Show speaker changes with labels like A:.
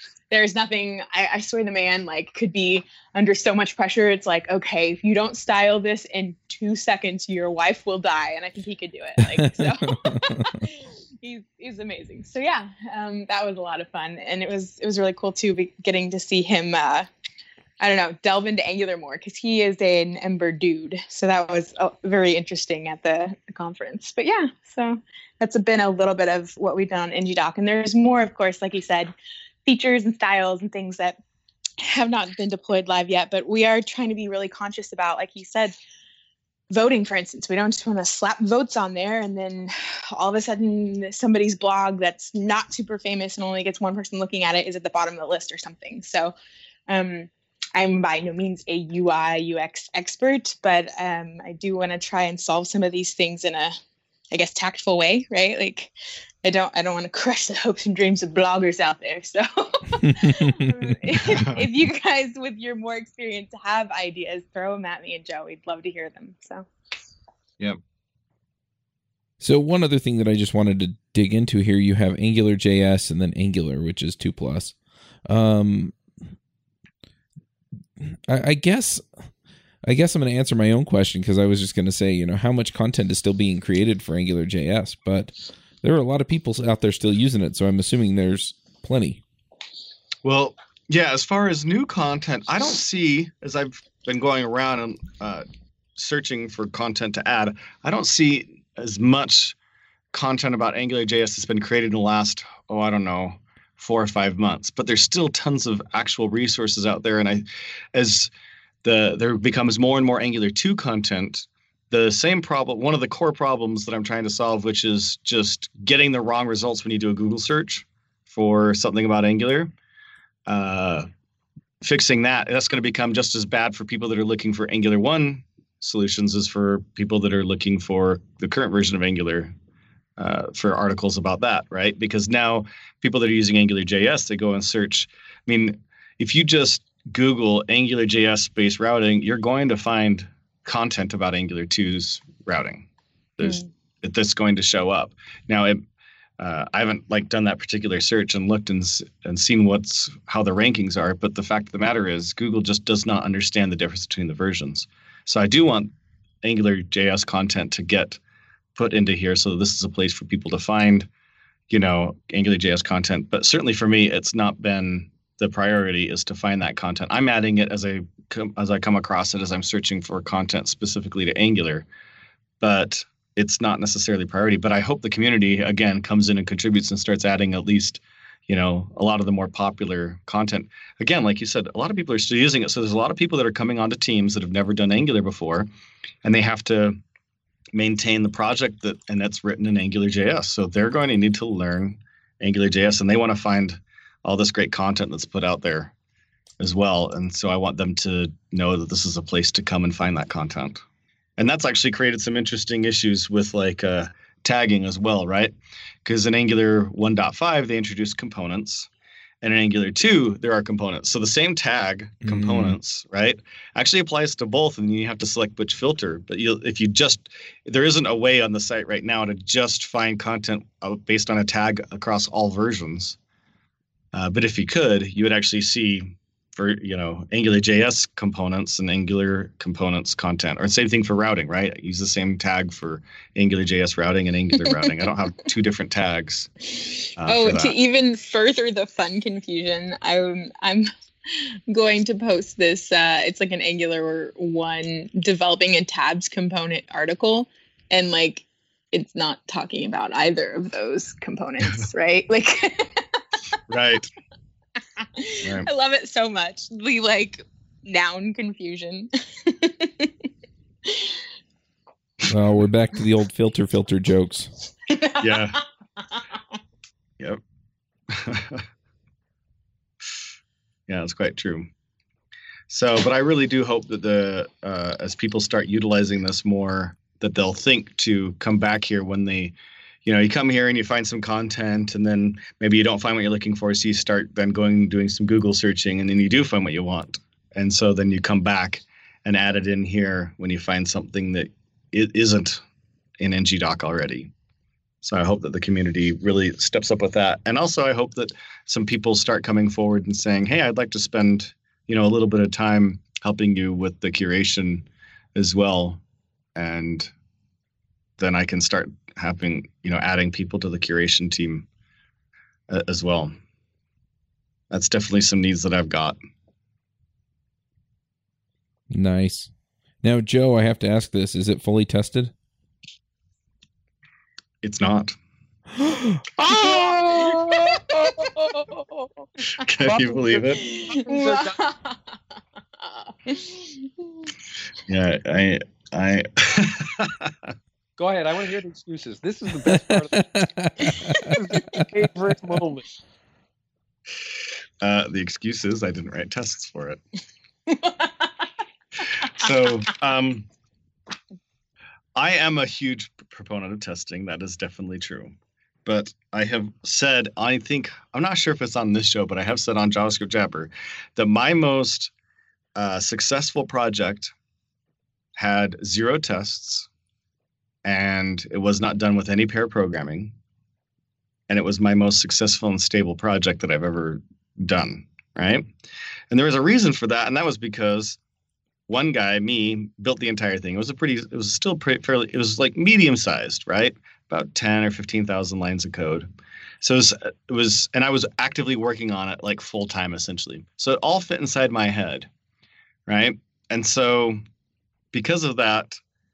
A: there's nothing I, I swear the man like could be under so much pressure. It's like okay if you don't style this in two seconds your wife will die and i think he could do it. Like so he's he's amazing. So yeah um, that was a lot of fun and it was it was really cool too getting to see him uh, I don't know, delve into Angular more because he is an Ember dude. So that was uh, very interesting at the, the, conference. But yeah, so that's been a little bit of what we've done on NGDoc. And there's more, of course, like you said, features and styles and things that have not been deployed live yet, but we are trying to be really conscious about, like you said, voting, for instance. We don't just want to slap votes on there and then all of a sudden somebody's blog that's not super famous and only gets one person looking at it is at the bottom of the list or something. So um, I'm by no means a UI UX expert, but um, I do want to try and solve some of these things in a, I guess, tactful way, right? Like I don't I don't want to crush the hopes and dreams of bloggers out there. So if, if, you guys with your more experience have ideas, throw them at me and Joe. We'd love to hear them. So
B: yeah.
C: So one other thing that I just wanted to dig into here, you have Angular JS and then Angular, which is two plus. Um, I, I guess I guess I'm going to answer my own question because I was just going to say, you know, how much content is still being created for Angular JS, but there are a lot of people out there still using it, so I'm assuming there's plenty.
B: Well, yeah, as far as new content, I don't see as I've been going around and uh, searching for content to add, I don't see as much content about Angular JS that's been created in the last, oh, I don't know, four or five months. But there's still tons of actual resources out there, and I, as the there becomes more and more Angular 2 content, the same problem, one of the core problems that I'm trying to solve, which is just getting the wrong results when you do a Google search for something about Angular. Uh, fixing that, that's going to become just as bad for people that are looking for Angular 1 solutions as for people that are looking for the current version of Angular uh, for articles about that, right? Because now people that are using Angular JS, they go and search. I mean, if you just Google Angular JS space routing, you're going to find content about Angular 2's routing. There's mm. that's going to show up. Now, it, uh, I haven't like done that particular search and looked and and seen what's how the rankings are. But the fact of the matter is, Google just does not understand the difference between the versions. So I do want Angular JS content to get put into here. So this is a place for people to find, you know, Angular JS content. But certainly for me, it's not been the priority is to find that content. I'm adding it as I as I come across it as I'm searching for content specifically to Angular, but it's not necessarily priority. But I hope the community again comes in and contributes and starts adding at least, you know, a lot of the more popular content. Again, like you said, a lot of people are still using it. So there's a lot of people that are coming onto teams that have never done Angular before, and they have to maintain the project that and that's written in Angular JS. So they're going to need to learn Angular JS, and they want to find all this great content that's put out there as well. And so I want them to know that this is a place to come and find that content. And that's actually created some interesting issues with like uh, tagging as well, right? Because in Angular 1.5, they introduced components. And in Angular 2, there are components. So the same tag mm. components, mm. right, actually applies to both, and you have to select which filter. But you, if you just, there isn't a way on the site right now to just find content uh, based on a tag across all versions. Uh, but if you could, you would actually see for you know Angular JS components and Angular components content, or same thing for routing, right? I use the same tag for Angular JS routing and Angular routing. I don't have two different tags.
A: Uh, oh, to even further the fun confusion, I'm I'm going to post this. Uh, it's like an Angular one developing a tabs component article, and like it's not talking about either of those components, right? Like.
B: right.
A: Right. I love it so much. The like noun confusion.
C: well, we're back to the old filter filter jokes.
B: Yeah. yep. yeah, it's quite true. So, but I really do hope that the uh, as people start utilizing this more, that they'll think to come back here when they you know you come here and you find some content and then maybe you don't find what you're looking for so you start then going doing some google searching and then you do find what you want and so then you come back and add it in here when you find something that it isn't in ngdoc already So I hope that the community really steps up with that. And also I hope that some people start coming forward and saying, "Hey, I'd like to spend, you know, a little bit of time helping you with the curation as well." And then I can start having, you know, adding people to the curation team uh, as well. That's definitely some needs that I've got.
C: Nice. Now, Joe, I have to ask this: Is it fully tested?
B: It's not. Can you believe it? Yeah, I, I.
D: Go ahead. I want to hear the excuses. This is the best part of the favorite moment.
B: Uh, the excuse is I didn't write tests for it. So, um, I am a huge proponent of testing. That is definitely true. But I have said, I think, I'm not sure if it's on this show, but I have said on JavaScript Jabber that my most uh, successful project had zero tests and it was not done with any pair programming. And it was my most successful and stable project that I've ever done. Right. And there was a reason for that. And that was because one guy, me, built the entire thing. It was a pretty, it was still pretty fairly, it was like medium sized, right? About 10 or 15,000 lines of code. So it was, it was, and I was actively working on it like full time essentially. So it all fit inside my head, right? And so because of that,